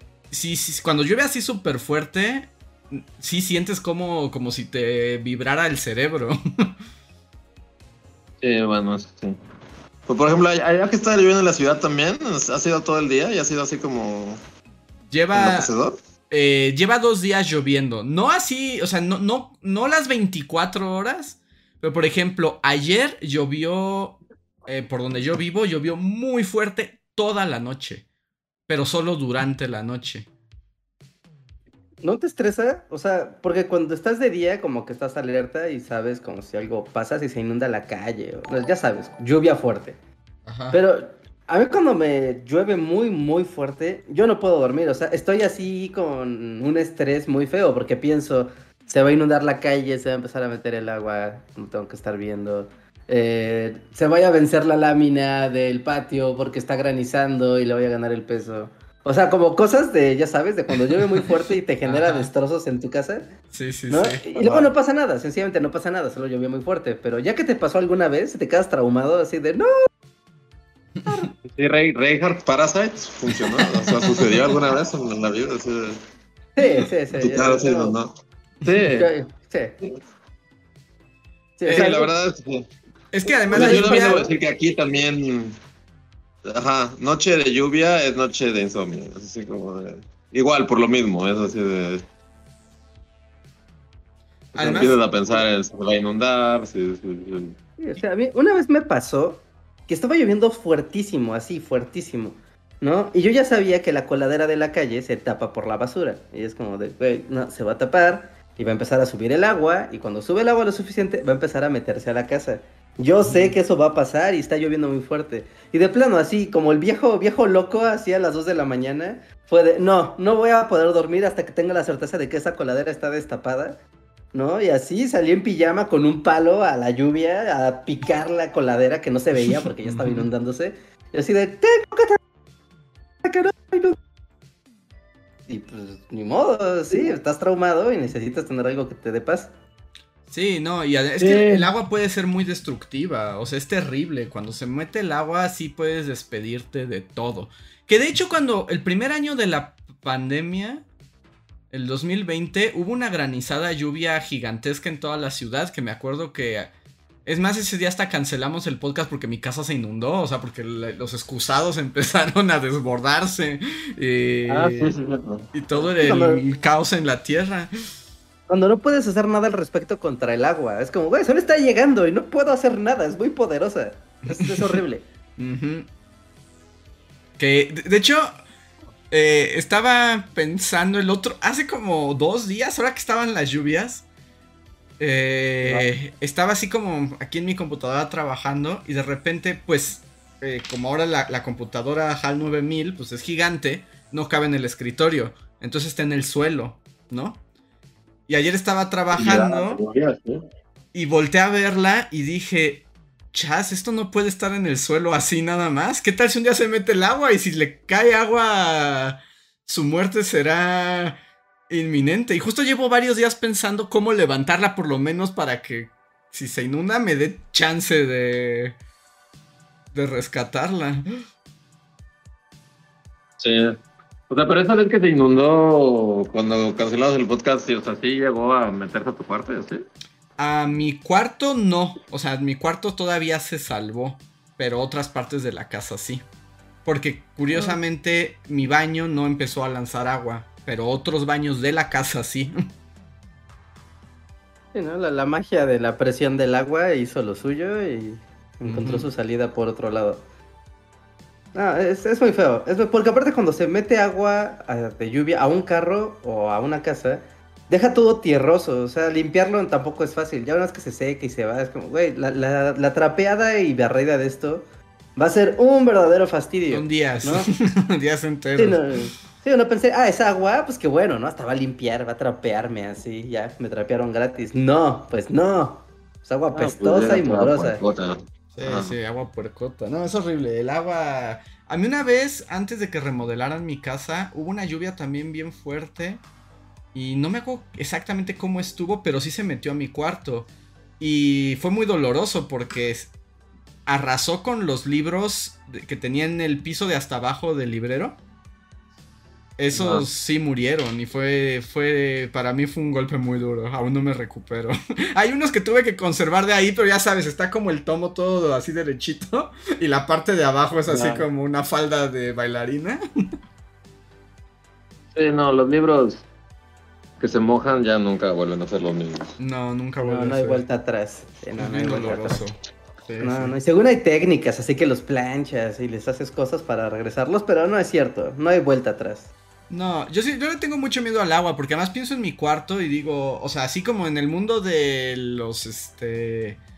sí, sí, cuando llueve así súper fuerte, sí sientes como, como si te vibrara el cerebro. Sí, bueno, sí. Pues, por ejemplo, allá que está lloviendo en la ciudad también, ha sido todo el día y ha sido así como Lleva... Eh, lleva dos días lloviendo. No así, o sea, no, no, no las 24 horas. Pero por ejemplo, ayer llovió, eh, por donde yo vivo, llovió muy fuerte toda la noche. Pero solo durante la noche. ¿No te estresa? O sea, porque cuando estás de día como que estás alerta y sabes como si algo pasa, si se inunda la calle, o, pues, ya sabes, lluvia fuerte. Ajá. Pero a mí cuando me llueve muy, muy fuerte, yo no puedo dormir. O sea, estoy así con un estrés muy feo porque pienso, se va a inundar la calle, se va a empezar a meter el agua, no tengo que estar viendo. Eh, se vaya a vencer la lámina del patio porque está granizando y le voy a ganar el peso. O sea, como cosas de, ya sabes, de cuando llueve muy fuerte y te genera destrozos en tu casa. sí, sí, ¿no? sí. Y luego no pasa nada, sencillamente no pasa nada, solo llovió muy fuerte. Pero ya que te pasó alguna vez, te quedas traumado así de, no, Sí, Rey, Reinhardt Parasites funcionó. O sea, sucedió alguna vez en la vida. Así de, sí, sí, sí. cara se no. Sí, Sí. Sí, o sí, sea, la yo- verdad es que. Es que además la yo también lluvia- debo decir que aquí también. Ajá, noche de lluvia es noche de insomnio. Es así como de. Igual, por lo mismo, es así de. Además- empiezas a pensar en si se va a inundar, sí, o sea, a mí una vez me pasó que estaba lloviendo fuertísimo, así, fuertísimo, ¿no? Y yo ya sabía que la coladera de la calle se tapa por la basura. Y es como de, güey, no, se va a tapar y va a empezar a subir el agua. Y cuando sube el agua lo suficiente, va a empezar a meterse a la casa. Yo sé que eso va a pasar y está lloviendo muy fuerte. Y de plano, así, como el viejo, viejo loco, así a las 2 de la mañana, fue de, no, no voy a poder dormir hasta que tenga la certeza de que esa coladera está destapada. ¿No? Y así salí en pijama con un palo a la lluvia a picar la coladera que no se veía porque ya estaba inundándose. Y así de, tengo que inunde". Y pues, ni modo, sí, estás traumado y necesitas tener algo que te dé paz. Sí, no, y es Sí. que el agua puede ser muy destructiva, o sea, es terrible. Cuando se mete el agua, sí puedes despedirte de todo. Que de hecho, cuando el primer año de la pandemia, el 2020, hubo una granizada lluvia gigantesca en toda la ciudad, que me acuerdo que... Es más, ese día hasta cancelamos el podcast porque mi casa se inundó, o sea, porque la- los excusados empezaron a desbordarse eh, Ah, sí, sí, y todo Cuando- el caos en la tierra. Cuando no puedes hacer nada al respecto contra el agua. Es como, güey, solo está llegando y no puedo hacer nada, es muy poderosa. Es, es horrible. Que, de, de hecho, eh, estaba pensando el otro, hace como dos días, ahora que estaban las lluvias, eh, estaba así como aquí en mi computadora trabajando y de repente, pues, eh, como ahora la, la computadora HAL 9000, pues es gigante, no cabe en el escritorio, entonces está en el suelo, ¿no? Y ayer estaba trabajando Ya, sí. y volteé a verla y dije, chas, esto no puede estar en el suelo así nada más. ¿Qué tal si un día se mete el agua y si le cae agua, su muerte será inminente? Y justo llevo varios días pensando cómo levantarla por lo menos para que si se inunda me dé chance de de rescatarla. Sí. O sea, pero esa vez que se inundó cuando cancelamos el podcast, o sea, sí llegó a meterse a tu parte, ¿sí? A mi cuarto no, o sea, mi cuarto todavía se salvó, pero otras partes de la casa sí. Porque curiosamente mi baño no empezó a lanzar agua, pero otros baños de la casa sí. Sí, ¿no? La, la magia de la presión del agua hizo lo suyo y encontró su salida por otro lado. No, es, es muy feo. Es porque aparte cuando se mete agua de lluvia a un carro o a una casa, deja todo tierroso. O sea, limpiarlo tampoco es fácil. Ya una vez que se seca y se va, es como, güey, la, la- la trapeada y barrida de esto va a ser un verdadero fastidio. Son días, ¿no? días Sí, enteros. no, sí, no pensé, ah, es agua, pues qué bueno, ¿no? Hasta va a limpiar, va a trapearme así, ya, me trapearon gratis. No, pues no. Es agua Ah, pues pestosa y puercota. Sí, Ajá. sí, agua puercota. No, es horrible. El agua. A mí una vez, antes de que remodelaran mi casa, hubo una lluvia también bien fuerte. Y no me acuerdo exactamente cómo estuvo, pero sí se metió a mi cuarto. Y fue muy doloroso porque arrasó con los libros que tenía en el piso de hasta abajo del librero. Esos sí murieron y fue, fue, para mí fue un golpe muy duro, aún no me recupero. Hay unos que tuve que conservar de ahí, pero ya sabes, está como el tomo todo así derechito y la parte de abajo es así Claro. como una falda de bailarina. Sí, no, los libros que se mojan ya nunca vuelven a ser los mismos. No, nunca No, vuelve no a hay ser. vuelta atrás. Sí, no, Es no hay bien vuelta atrás. doloroso. Sí, No, sí. no, y según hay técnicas, así que los planchas y les haces cosas para regresarlos, pero no es cierto, no hay vuelta atrás. No, yo sí, yo le tengo mucho miedo al agua, porque además pienso en mi cuarto y digo, o sea, así como en el mundo de los, este,